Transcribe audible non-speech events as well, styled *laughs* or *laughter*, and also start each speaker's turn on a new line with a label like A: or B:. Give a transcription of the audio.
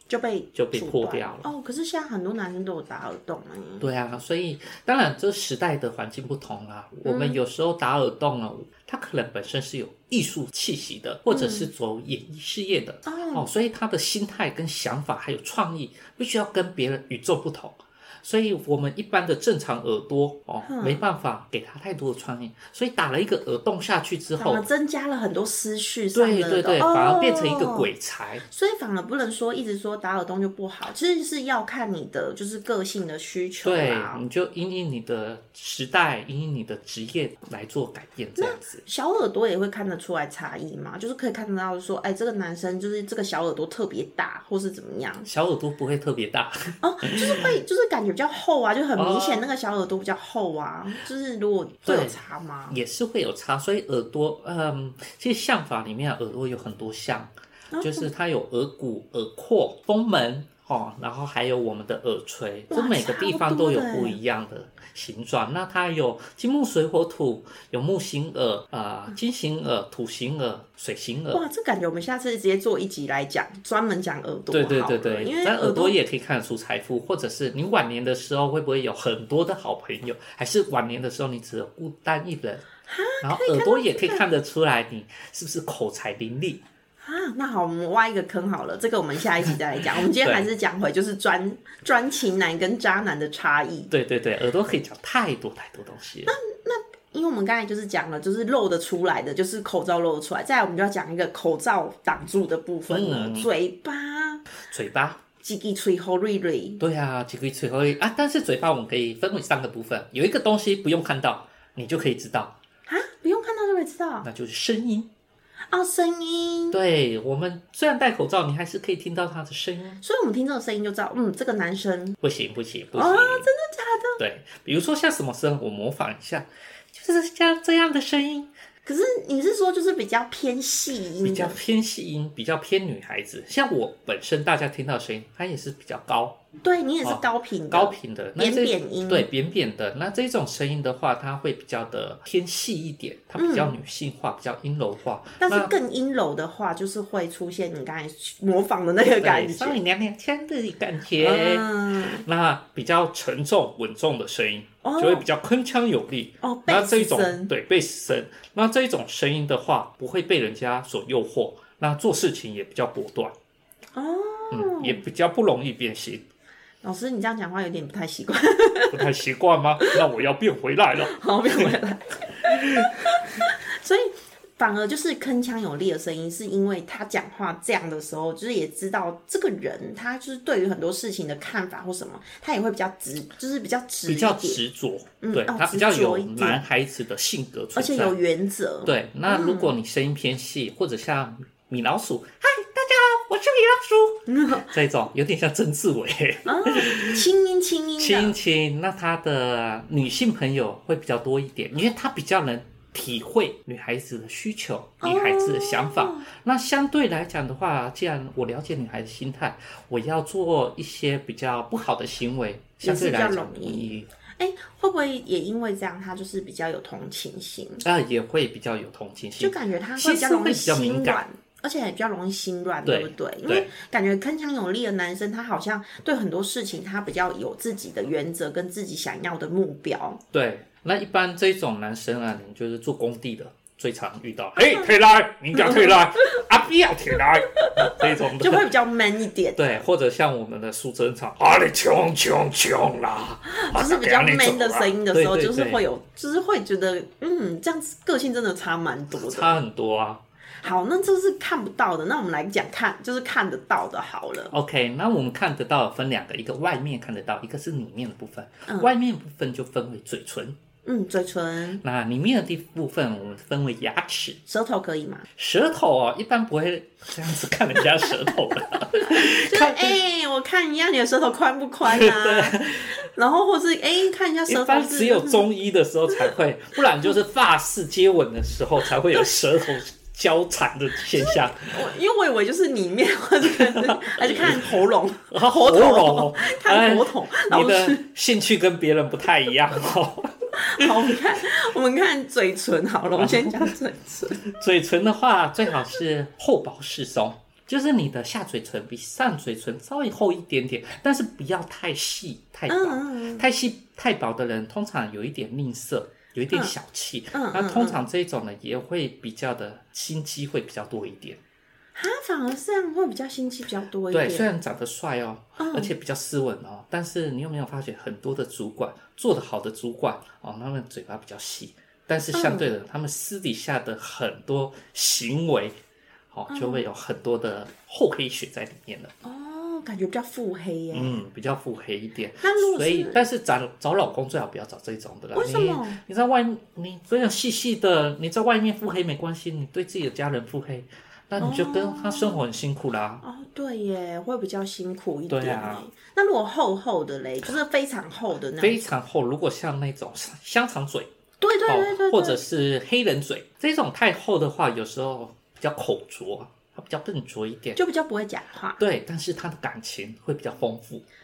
A: 就被
B: 就被
A: 阻
B: 破
A: 断
B: 掉了
A: 哦。可是现在很多男生都有打耳洞哎，
B: 对啊，所以当然这时代的环境不同啦、我们有时候打耳洞啊，它可能本身是有艺术气息的，或者是走演艺事业的、
A: 哦
B: 哦，所以他的心态跟想法还有创意，必须要跟别人与众不同。所以我们一般的正常耳朵哦，没办法给他太多的创意，所以打了一个耳洞下去之
A: 反
B: 后
A: 而，增加了很多思绪上
B: 对
A: 的
B: 对对，
A: 哦
B: 反而变成一个鬼才。
A: 所以反而不能说一直说打耳洞就不好，其实是要看你的就是个性的需求
B: 对，
A: 啦。
B: 你就因应你的时代，因应你的职业来做改变，这样子。
A: 小耳朵也会看得出来差异嘛，就是可以看得到说，哎，这个男生就是这个小耳朵特别大，或是怎么样
B: 小耳朵不会特别大， *laughs*
A: 哦，就是会就是感觉比较厚啊，就很明显
B: 哦
A: 那个小耳朵比较厚啊，就是如果会
B: 对
A: 有差吗？
B: 也是会有差。所以耳朵，嗯，其实相法里面耳朵有很多相，
A: 哦
B: 就是它有耳骨、耳廓、风门。哦，然后还有我们的耳垂，
A: 哇
B: 这每个地方都有不一样的形状。
A: 欸
B: 那它有金木水火土，有木形耳啊、呃金形耳、土形耳、水形耳。
A: 哇，这感觉我们下次直接做一集来讲，专门讲耳朵好
B: 对
A: 了。
B: 对对对，
A: 因为
B: 咱耳
A: 耳
B: 朵也可以看得出财富，或者是你晚年的时候会不会有很多的好朋友，还是晚年的时候你只有孤单一人？然后耳朵也可以看得出来你是不是口才伶俐。
A: 啊，那好，我们挖一个坑好了，这个我们下一集再来讲。我
B: *laughs*
A: 们今天还是讲回就是专专情男跟渣男的差异，
B: 对对对，耳朵可以讲太多太多东西了。
A: 因为我们刚才就是讲了，就是露得出来的，就是口罩露得出来。再来，我们就要讲一个口罩挡住的部分了，
B: 嗯
A: 嘴巴。
B: 嘴巴，
A: 叽叽吹吼瑞瑞，
B: 对啊，几个嘴会啊，但是嘴巴我们可以分为三个部分，有一个东西不用看到，你就可以知道，
A: 啊，不用看到就会知道
B: 那就是声音。
A: 哦，声音。
B: 对我们虽然戴口罩，你还是可以听到他的声音。
A: 所以我们听这个声音就知道，嗯，这个男生
B: 不行不行不行，
A: 哦，真的假的？
B: 对，比如说像什么声，我模仿一下，就是像这样的声音，
A: 可是你是说就是比较偏细
B: 比
A: 音
B: 较
A: 的，
B: 偏细音，比较偏女孩子。像我本身大家听到的声音，它也是比较高
A: 对你也是
B: 哦
A: 高频的
B: 高频的，那
A: 扁
B: 这
A: 扁音
B: 对扁扁的。那这种声音的话，它会比较的偏细一点，它比较女性化，比较阴柔化。
A: 但嗯是
B: 那
A: 更阴柔的话，就是会出现你刚才模仿的那个
B: 对
A: 感
B: 稍微
A: 觉。
B: 娘娘腔的感觉。
A: 嗯，
B: 那比较沉重稳重的声音，
A: 哦
B: 就会比较铿锵有力。
A: 哦，
B: 那
A: 贝
B: 这
A: 斯
B: 种
A: 声，
B: 对贝斯声，那这种声音的话，不会被人家所诱惑，那做事情也比较果断，
A: 哦，
B: 嗯，也比较不容易变心。
A: 老师你这样讲话有点不太习惯， *laughs*
B: 不太习惯吗？那我要变回来了。
A: 好，不要回来。所以反而就是铿锵有力的声音，是因为他讲话这样的时候，就是也知道这个人他就是对于很多事情的看法或什么，他也会比较直，就是比较直，
B: 比较，执着，
A: 嗯
B: 对、
A: 哦
B: 他比较
A: 执着
B: 有
A: 一点
B: 男孩子的性格
A: 而
B: 存
A: 且
B: 在
A: 有。嗯原则。
B: 对，那如果你声音偏细，或者像米老鼠，嗨，大家好，我是米
A: *laughs*
B: 老鼠，这种有点像曾志伟，
A: 啊，轻音轻音的，啊
B: 亲亲，那她的女性朋友会比较多一点，因为她比较能体会女孩子的需求、
A: 哦
B: 女孩子的想法。那相对来讲的话，既然我了解女孩的心态，我要做一些比较不好的行为，
A: 也
B: 相
A: 是
B: 对
A: 比较
B: 来讲
A: 容易
B: 你
A: 哎、会不会也因为这样，他就是比较有同情心，
B: 啊也会比较有同情
A: 就
B: 心。
A: 感觉他
B: 心
A: 会比较
B: 思
A: 容
B: 会
A: 易
B: 比较敏
A: 心
B: 感
A: 软，而且也比较容易心软，
B: 对
A: 对不对？因为
B: 对
A: 感觉铿锵有力的男生，他好像对很多事情他比较有自己的原则跟自己想要的目
B: *laughs*
A: 标。
B: 对，那一般这种男生啊，你就是做工地的。最常遇
A: *laughs*
B: 到，哎、退来，你敢退来，啊，不要退来，这种的
A: 就会比较 man 一
B: *laughs*
A: 点，
B: 对，或者像我们的苏贞昌，啊，你穷穷穷啦，啊
A: 就是比较 man 的声音的时候，就是
B: 大家
A: 会。
B: 你走啊对对对
A: 有，就是会觉得，嗯，这样子个性真的差蛮多的。
B: 差很多啊。
A: 好，那这是看不到的，那我们来讲看，就是看得到的好了。
B: OK，那我们看得到分两个，一个外面看得到，一个是里面的部分。外面部分就分为嘴唇，
A: 嗯，嘴唇、
B: 那里面的部分我们分为牙齿、
A: 舌头可以吗？
B: 舌头哦，一般不会这样子看人家舌头的。
A: 就是哎、我看一下你的舌头宽不宽啊，
B: *laughs*
A: 然后或是哎、看一下
B: 一
A: *laughs* 舌头
B: 般
A: 是
B: 只有中医的时候才会，不然就是发式接吻的时候才会有舌头交缠的现象。
A: 我因为我以为就是里面或者可能还是看 *laughs*
B: *laughs*
A: 喉咙，
B: 啊，喉
A: *laughs*
B: 咙，
A: 看喉头，
B: 哎
A: 老
B: 你的
A: 师
B: 兴趣跟别人不太一样哦。
A: 好，我们看我们看嘴唇
B: *laughs*
A: 好了，我们先讲嘴唇，
B: 嘴唇的话，最好是厚薄适中，就是你的下嘴唇比上嘴唇稍微厚一点点，但是不要太细太薄。
A: 嗯嗯
B: 太细太薄的人，通常有一点吝啬，有一点小气。
A: 嗯嗯
B: 那通常这种呢，也会比较的心机会比较多一点。
A: 它反而这样会比较心机比较多一
B: 对，虽
A: 点，嗯
B: 然长得帅哦，而且比较斯文哦，但是你有没有发觉很多的主管做得好的主管哦，他们嘴巴比较细，但是
A: 嗯
B: 相对的，他们私底下的很多行为，哦，就
A: 嗯
B: 会有很多的厚黑学在里面了。
A: 哦，感觉比较腹黑耶，
B: 嗯，比较腹黑一点。
A: 那如果
B: 所以
A: 是，
B: 但是找找老公最好不要找这种的啦。
A: 为什么
B: 你你在外，你这样细细的，你在外面腹黑没关系，你对自己的家人腹黑，那你就跟他生活很辛苦啦。
A: 哦，对耶，会比较辛苦一点耶。
B: 对啊
A: 那如果厚厚的嘞，就是非常厚的那种，
B: 非常厚，如果像那种香肠嘴
A: 对对
B: 哦
A: 对对，
B: 或者是黑人嘴这种太厚的话，有时候比较口拙，它比较笨拙一点。
A: 就比较不会讲话
B: 对，但是他的感情会比较丰富，